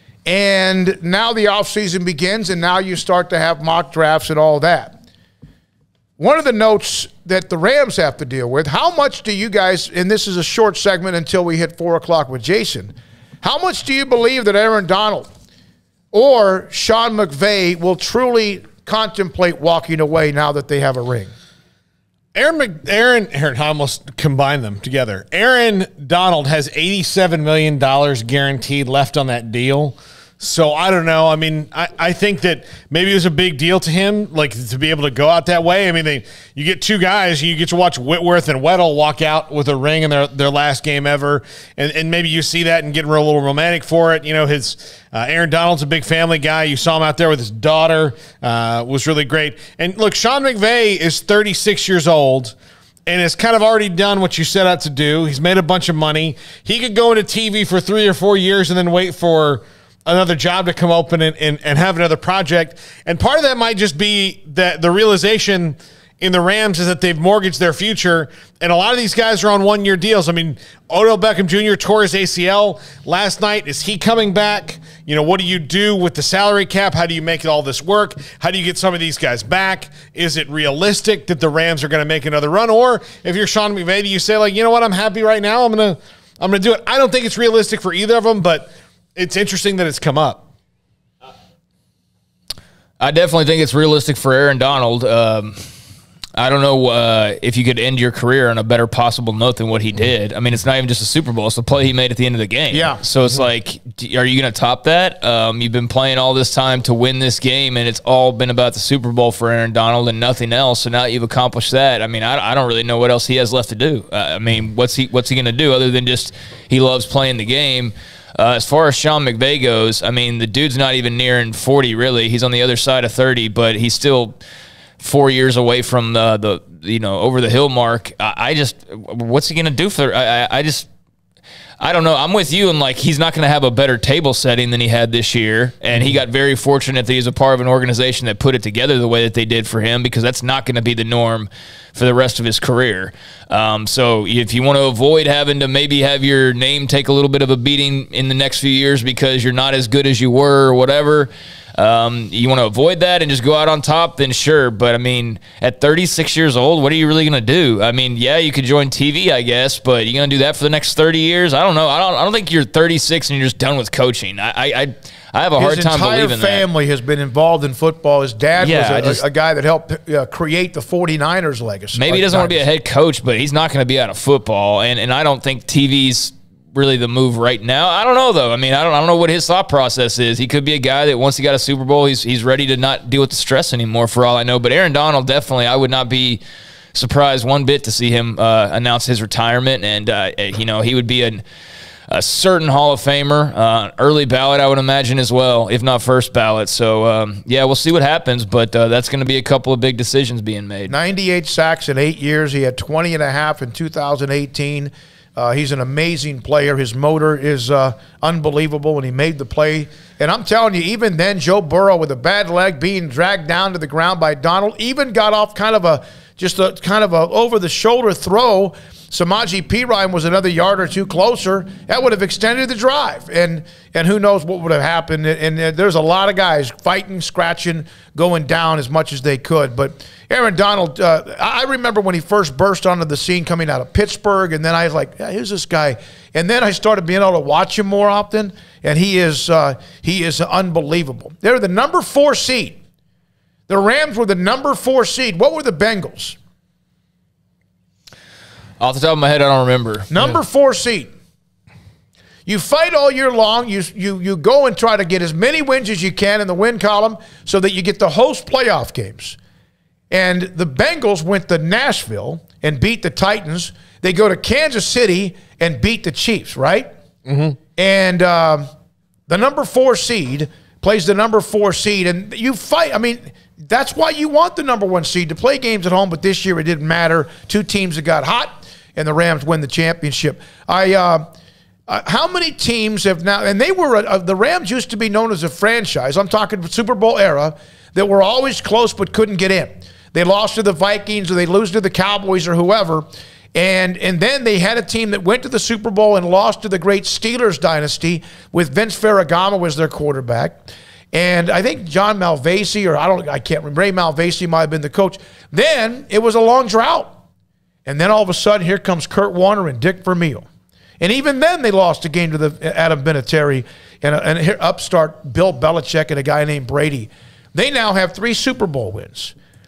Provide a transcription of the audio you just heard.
And now the offseason begins, and now you start to have mock drafts and all that. One of the notes that the Rams have to deal with how much do you guys, and this is a short segment until we hit four o'clock with Jason, how much do you believe that Aaron Donald or Sean McVay will truly contemplate walking away now that they have a ring? Aaron, Mc, Aaron, Aaron, I almost combined them together. Aaron Donald has $87 million guaranteed left on that deal. So I don't know. I mean, I, I think that maybe it was a big deal to him, like to be able to go out that way. I mean, they you get two guys, you get to watch Whitworth and Weddle walk out with a ring in their, their last game ever, and, and maybe you see that and get a little romantic for it. You know, his uh, Aaron Donald's a big family guy. You saw him out there with his daughter, uh, was really great. And look, Sean McVay is 36 years old and has kind of already done what you set out to do. He's made a bunch of money. He could go into TV for three or four years and then wait for another job to come open and, and, and have another project. And part of that might just be that the realization in the Rams is that they've mortgaged their future. And a lot of these guys are on one year deals. I mean, Odell Beckham Jr. tore his ACL last night. Is he coming back? You know, what do you do with the salary cap? How do you make all this work? How do you get some of these guys back? Is it realistic that the Rams are going to make another run? Or if you're Sean McVay, do you say, like, you know what, I'm happy right now. I'm going to. I'm going to do it. I don't think it's realistic for either of them, but it's interesting that it's come up. I definitely think it's realistic for Aaron Donald. Um, I don't know uh, if you could end your career on a better possible note than what he did. I mean, it's not even just a Super Bowl; it's the play he made at the end of the game. Yeah. So it's like, are you going to top that? Um, you've been playing all this time to win this game, and it's all been about the Super Bowl for Aaron Donald and nothing else. So now you've accomplished that. I mean, I, I don't really know what else he has left to do. Uh, I mean, what's he what's he going to do other than just he loves playing the game? Uh, as far as Sean McVay goes, I mean, the dude's not even nearing 40, really. He's on the other side of 30, but he's still four years away from the, the you know, over the hill mark. I, I just, what's he going to do for, I, I just, I don't know. I'm with you, and like he's not going to have a better table setting than he had this year. And he got very fortunate that he's a part of an organization that put it together the way that they did for him, because that's not going to be the norm for the rest of his career. Um, so if you want to avoid having to maybe have your name take a little bit of a beating in the next few years because you're not as good as you were or whatever. Um, you want to avoid that and just go out on top, then sure. But I mean, at 36 years old, what are you really going to do? I mean, yeah, you could join TV, I guess, but you're going to do that for the next 30 years? I don't know. I don't. I don't think you're 36 and you're just done with coaching. I. I, I have a hard time His time entire believing family has been involved in football. His dad Yeah, was a, just- a guy that helped uh, create the 49ers legacy. Maybe he doesn't want to be a head coach, but he's not going to be out of football. And and I don't think TV's really the move right now. I don't know though. I mean, I don't I don't know what his thought process is. He could be a guy that once he got a Super Bowl, he's he's ready to not deal with the stress anymore. For all I know, but Aaron Donald definitely, I would not be surprised one bit to see him uh, announce his retirement. And uh, you know, he would be an a certain Hall of Famer, uh, early ballot, I would imagine as well, if not first ballot. So um, yeah, we'll see what happens, but uh, that's going to be a couple of big decisions being made. 98 sacks in eight years. He had 20 and a half in 2018. Uh, he's an amazing player. His motor is uh, unbelievable when he made the play. And I'm telling you, even then, Joe Burrow with a bad leg being dragged down to the ground by Donald, even got off kind of a just a kind of a over the shoulder throw. Samaje Perine was another yard or two closer. That would have extended the drive, and and who knows what would have happened. And, and there's a lot of guys fighting, scratching, going down as much as they could. But Aaron Donald, uh, I remember when he first burst onto the scene coming out of Pittsburgh, and then I was like, yeah, "Who's this guy?" And then I started being able to watch him more often, and he is uh, he is unbelievable. They're the number four seed. The Rams were the number four seed. What were the Bengals? Off the top of my head, I don't remember. Number four seed. You fight all year long. You, you, you go and try to get as many wins as you can in the win column so that you get the host playoff games. And the Bengals went to Nashville and beat the Titans. They go to Kansas City and beat the Chiefs, right? Mm-hmm. And um, the number four seed plays the number four seed. And you fight. I mean, that's why you want the number one seed to play games at home. But this year it didn't matter. Two teams that got hot, and the Rams win the championship. I. Uh, uh, how many teams have now, and they were, uh, the Rams used to be known as a franchise. I'm talking Super Bowl era, that were always close but couldn't get in. They lost to the Vikings or they lose to the Cowboys or whoever. And and then they had a team that went to the Super Bowl and lost to the great Steelers dynasty with Vince Ferragamo was their quarterback. And I think John Malavasi, or I don't, I can't remember, Ray Malavasi might have been the coach. Then it was a long drought. And then all of a sudden, here comes Kurt Warner and Dick Vermeil. And even then, they lost a game to the Adam Vinatieri and, and here upstart Bill Belichick and a guy named Brady. They now have three Super Bowl wins.